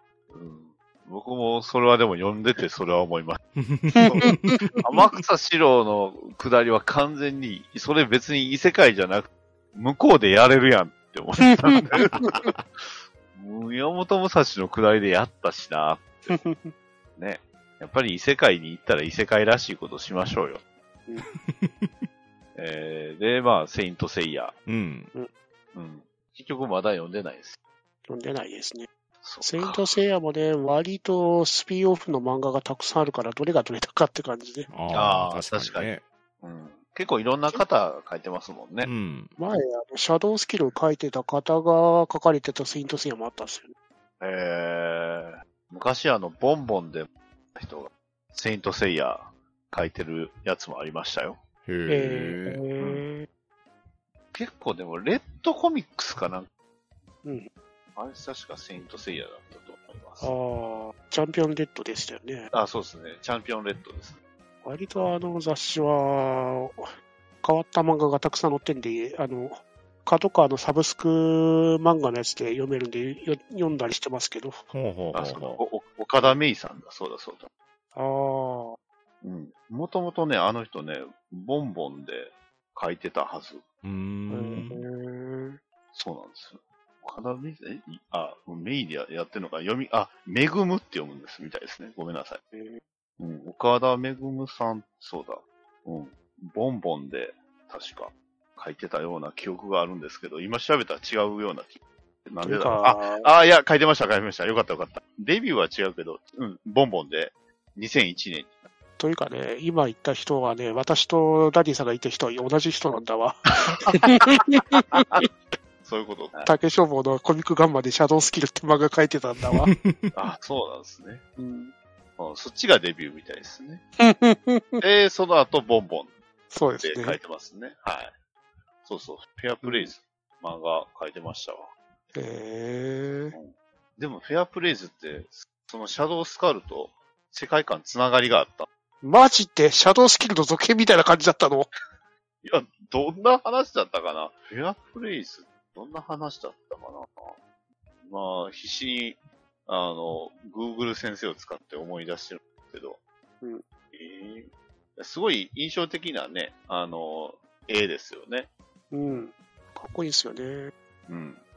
うん僕もそれはでも読んでてそれは思います。天草四郎の下りは完全に、それ別に異世界じゃなく、向こうでやれるやんって思ったんで。宮本武蔵の下りでやったしなって。ね。やっぱり異世界に行ったら異世界らしいことしましょうよ。う んえー、で、まあ、セイントセイヤ。うん。うん。結局まだ読んでないです。読んでないですね。そセインうかトセイヤもね、割とスピンオフの漫画がたくさんあるから、どれがどれだかって感じで。ああ、確かにね。うん。結構いろんな方書いてますもんねう。ん。前、あの、シャドウスキル書いてた方が書かれてたセイントセイヤもあったんですよね。えー、昔あの、ボンボンで人が、セイントセイヤ書いてるやつもありましたよ。へええ。ー、結構でも、レッドコミックスかなんか。うん。あれ確かセイントセイヤだったと思います。ああ、チャンピオンレッドでしたよね。あ、そうですね。チャンピオンレッドです。割とあの雑誌は、変わった漫画がたくさん載ってんで、あの、角川のサブスク漫画のやつで読めるんで、よ読んだりしてますけど。ほうほうあ、そおお岡田芽衣さんだ。そうだ、そうだ。ああ、うん。もともとね、あの人ね、ボンボンで書いてたはず。う。ん。ーそうなんですよ。岡田芽衣、え、いあ、メイでややってるのか、読み、あ、めぐむって読むんですみたいですね。ごめんなさい。えーうん、岡田めぐむさん、そうだ。うん。ボンボンで、確か、書いてたような記憶があるんですけど、今調べたら違うような気。なんでだろう。あ、ああ、いや、書いてました、書いてました。よかったよかった。デビューは違うけど、うん、ボンボンで、2001年。というかね、今言った人はね、私とダディさんが言った人は同じ人なんだわ。そういうこと。竹書房のコミックガンマでシャドウスキルって漫画書いてたんだわ。あ、そうなんですね。うん、うんそっちがデビューみたいですね。で、その後、ボンボンそうですね書い。てますね。はい。そうそう、フェアプレイズ、漫画書いてましたわ。へえでも、フェアプレイズって、そのシャドウスカルと世界観つながりがあった。マジってシャドウスキルの続編みたいな感じだったの？いや、どんな話だったかな？フェアプレイズ、どんな話だったかな？まあ、必死に、あの、Google 先生を使って思い出してるんですけど、うんえーすごい印象的なね、あの、絵ですよね。うん。かっこいいですよね。うん。